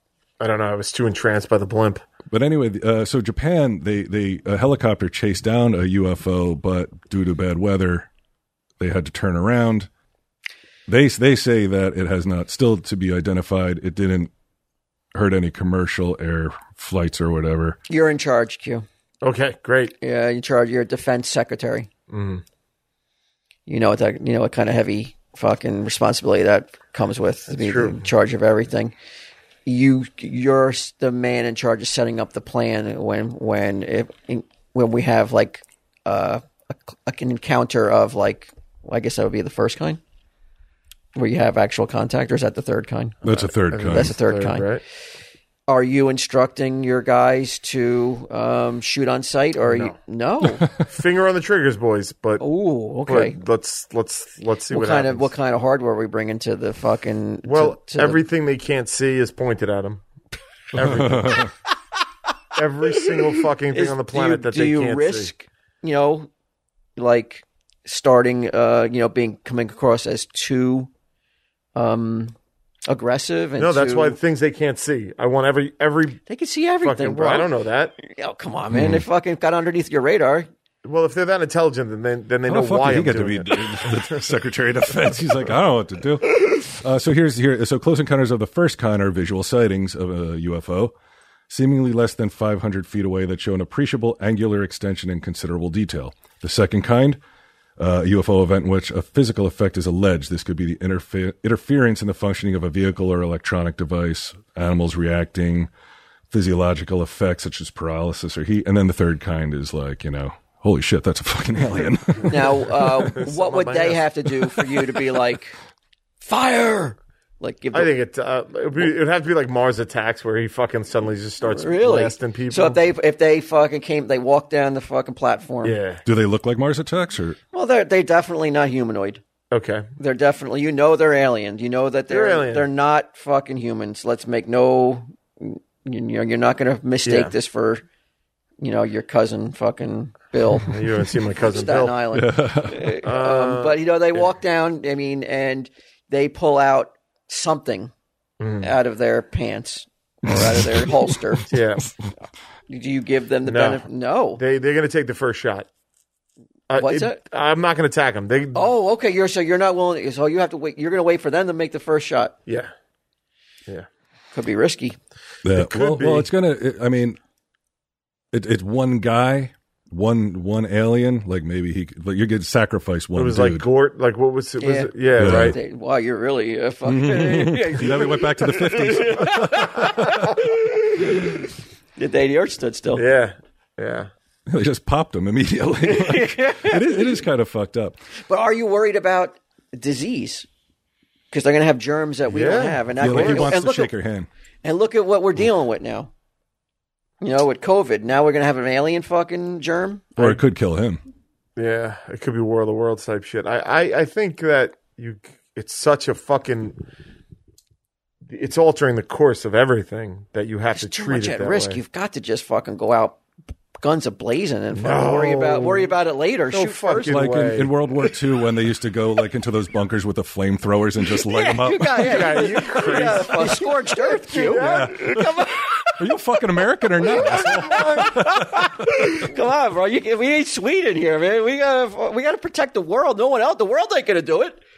I don't know. I was too entranced by the blimp. But anyway, th- uh, so Japan, they they a helicopter chased down a UFO, but due to bad weather, they had to turn around. They they say that it has not still to be identified. It didn't hurt any commercial air flights or whatever. You're in charge, Q. Okay, great. Yeah, in charge. You're defense secretary. You know what that. You know what kind of heavy fucking responsibility that comes with to be true. in charge of everything. You, you're s- the man in charge of setting up the plan when when if when we have like uh, a, like an encounter of like I guess that would be the first kind where you have actual contact, or is that the third kind? That's a third kind. That's the third kind. Right? Are you instructing your guys to um, shoot on sight, or are you no? Finger on the triggers, boys. But Ooh, but okay. let's let's let's see what, what kind happens. of what kind of hardware we bring into the fucking to- well, to the- everything they can't see is pointed at them. Everything. Every single fucking thing is- on the do planet you- that do they you can't see. risk you know like starting uh you know being coming across as too um aggressive and No, that's too- why things they can't see. I want every every they can see fucking. everything bro I don't know Hmm. that. oh come on man they fucking got underneath your radar Well, if they're that intelligent, then they, then they How know the fuck why did he I'm get to be doing it. the Secretary of Defense? He's like, I don't know what to do. Uh, so here's here. So close encounters of the first kind are visual sightings of a UFO, seemingly less than 500 feet away, that show an appreciable angular extension and considerable detail. The second kind, uh, UFO event in which a physical effect is alleged. This could be the interfe- interference in the functioning of a vehicle or electronic device, animals reacting, physiological effects such as paralysis or heat, and then the third kind is like you know. Holy shit, that's a fucking alien. Now, uh, what would my they have ass. to do for you to be like fire? Like give I the, think it uh, it'd, be, it'd have to be like Mars attacks where he fucking suddenly just starts really? blasting people. So if they if they fucking came, they walked down the fucking platform. yeah, Do they look like Mars attacks or Well, they're they definitely not humanoid. okay, They're definitely you know they're alien. You know that they're They're they're, alien. not fucking humans. Let's make no. You know you're not going to mistake Yeah. this for, you know, your cousin fucking Bill. you haven't seen my cousin Staten Bill. Island. Uh, um, but you know, they walk down. I mean, and they pull out something Mm. out of their pants or out of their holster. Yeah, Do you give them the No. benefit? No. they they're gonna take the first shot. Uh, What's that? I'm not gonna attack them. They oh, okay. You're so you're not willing. So you have to wait. You're going to wait for them to make the first shot. yeah, yeah. Could be risky. Yeah, could well, well, be. it's gonna. It, I mean, it, it's one guy, one one alien. Like maybe he, could- but you could sacrifice one. It was dude. like Gort. Like what was it? Was Yeah. it? Yeah, Yeah. right. They- wow, you're really a fucking. And then we went back to the fifties. the day the earth stood still. Yeah, yeah. they just popped him immediately. Like, it, is, it is kind of fucked up. But are you worried about disease? Because they're going to have germs that we Yeah. don't have, and, that Yeah, like he and wants to look at- shake her hand. And look at what we're dealing with now. You know, with COVID, now we're gonna have an alien fucking germ. Or it could kill him. Yeah, it could be War of the Worlds type shit. I, I, I think that you, it's such a fucking, it's altering the course of everything that you have It's to too treat much it at that risk. way. You've got to just fucking go out guns a blazing and fucking worry No. about worry about it later. No Shoot first. fucking Like in, way. in World War II, when they used to go like into those bunkers with the flamethrowers and just light them up. You got, yeah, Yeah, you, you you got a fucking scorched earth, Q. Are you a fucking American or not? Come on, bro. You, we ain't Sweden here, man. We gotta we gotta protect the world. No one else. The world ain't gonna do it.